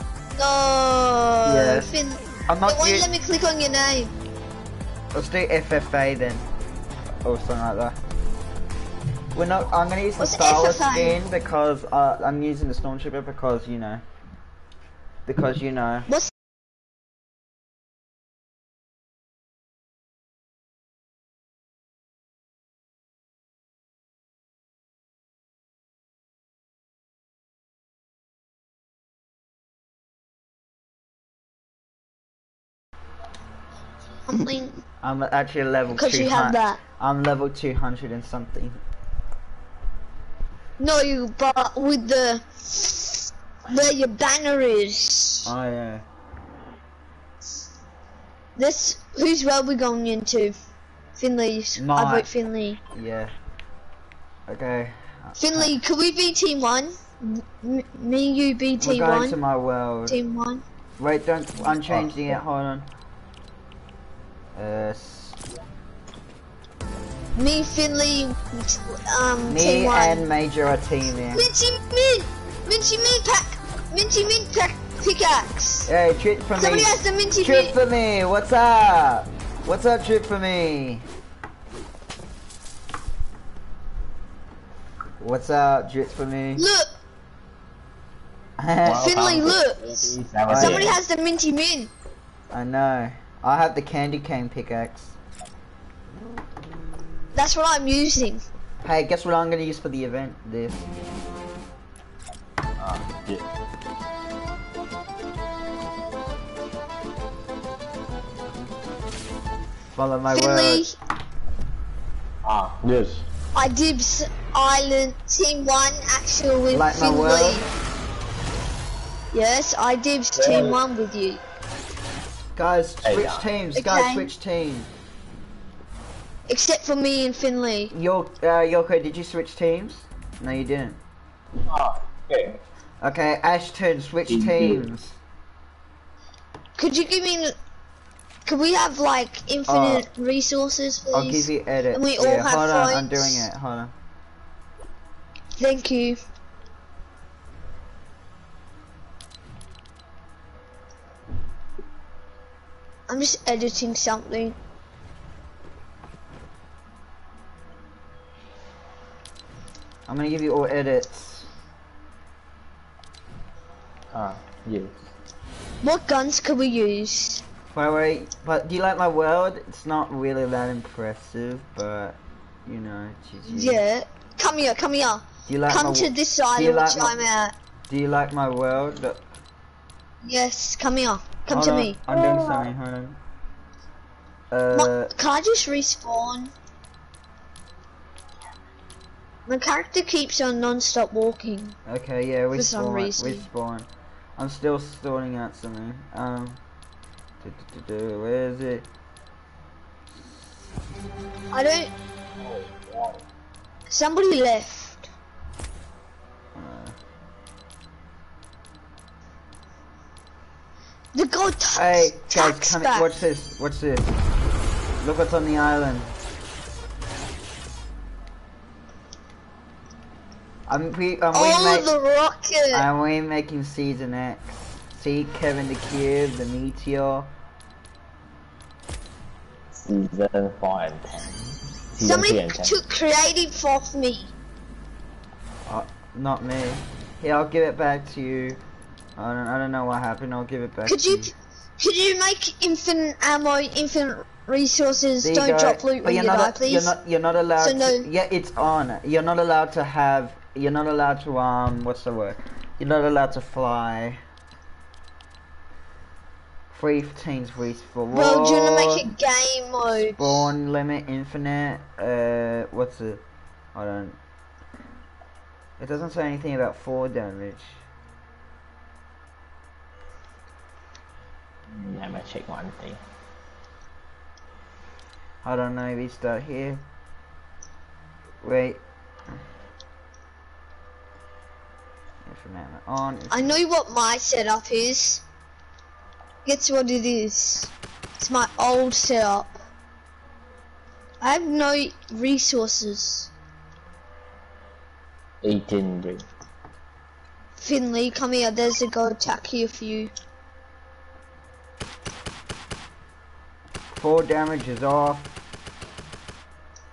No. Yes. Fin, I'm it not won't u- let me click on your name. Let's do FFA then. Or something like that. We're not. I'm gonna use the What's Star Wars skin because uh, I'm using the Stormtrooper because you know. Because you know. What's something? I'm actually level Because you have 200. that. I'm level 200 and something. No, you but with the where your banner is. Oh yeah. This whose world we going into? Finlay's. I vote Finlay. Yeah. Okay. Finlay, could we be team one? M- me, you be team We're team going one. to my world. Team one. Wait, don't unchanging it. Hold on. Uh, s- Me, Finlay, um, me team one. and Major are teaming. Minty Mint! Minty Mint pack! Minty Mint pack pickaxe! Hey, trip for Somebody me. has the Minty Trip Mint! for me. What's up? What's up, trip for me? What's up, drip for me? Look! Wow. Finlay, look! Somebody has the Minty Mint! I know. I have the candy cane pickaxe. That's what I'm using. Hey, guess what I'm gonna use for the event? This. Ah, yeah. Follow my Finlay, word. Ah, yes. I dibs Island Team 1 actually with Like my Finlay. world? Yes, I dibs Yeah. Team 1 with you. Guys, switch uh, teams. Guys, switch teams. Except for me and Finlay. Yo, uh, Yoko, did you switch teams? No, you didn't. Ah, okay. Okay, Ashton, switch Did you? teams. Could you give me... Could we have like infinite resources please? Uh, I'll give you edit. And we all have hold on, I'm doing it. Hold on. Thank you. I'm just editing something. I'm gonna give you all edits. Ah, yes. What guns could we use? By the way, but do you like my world? It's not really that impressive, but you know, GG. Yeah. Come here, come here. Do you like come to this side do you which like my- I'm at. Do you like my world? Look, Yes, come here. Come hold to on, me. I'm doing something. Hold on. Uh, What- can I just respawn? My character keeps on non-stop walking. okay, yeah, we for some spawn. We reason. spawn. I'm still sorting out something. Um, do, do, do, where is it? I don't. Somebody left. Uh, The god Hey, guys, come back. watch this. Watch this. Look what's on the island. I'm we um, I'm Oh, we the rocket! I'm we making season X. See Kevin the Cube, the Meteor. Season 4 and 10. Season Somebody and 10. took creative off me. Uh, not me. Here, I'll give it back to you. I don't, I don't know what happened. I'll give it back Could to you, could you make infinite ammo, infinite resources? There you Don't go. drop loot But when you're not, die, please. You're not, you're not allowed So to. no- Yeah, it's on. You're not allowed to have. You're not allowed to um. What's the word? You're not allowed to fly. Free teens respawn. Bro, do you wanna make a game mode? Spawn limit infinite. Uh, what's it? I don't. It doesn't say anything about fall damage. Let me check one thing. I don't know. If we start here. Wait. Infinite on. I know what my setup is. Guess what it is? It's my old setup. I have no resources. 18 drink. Finley, come here. There's a go attack here for you. Fall damage is off.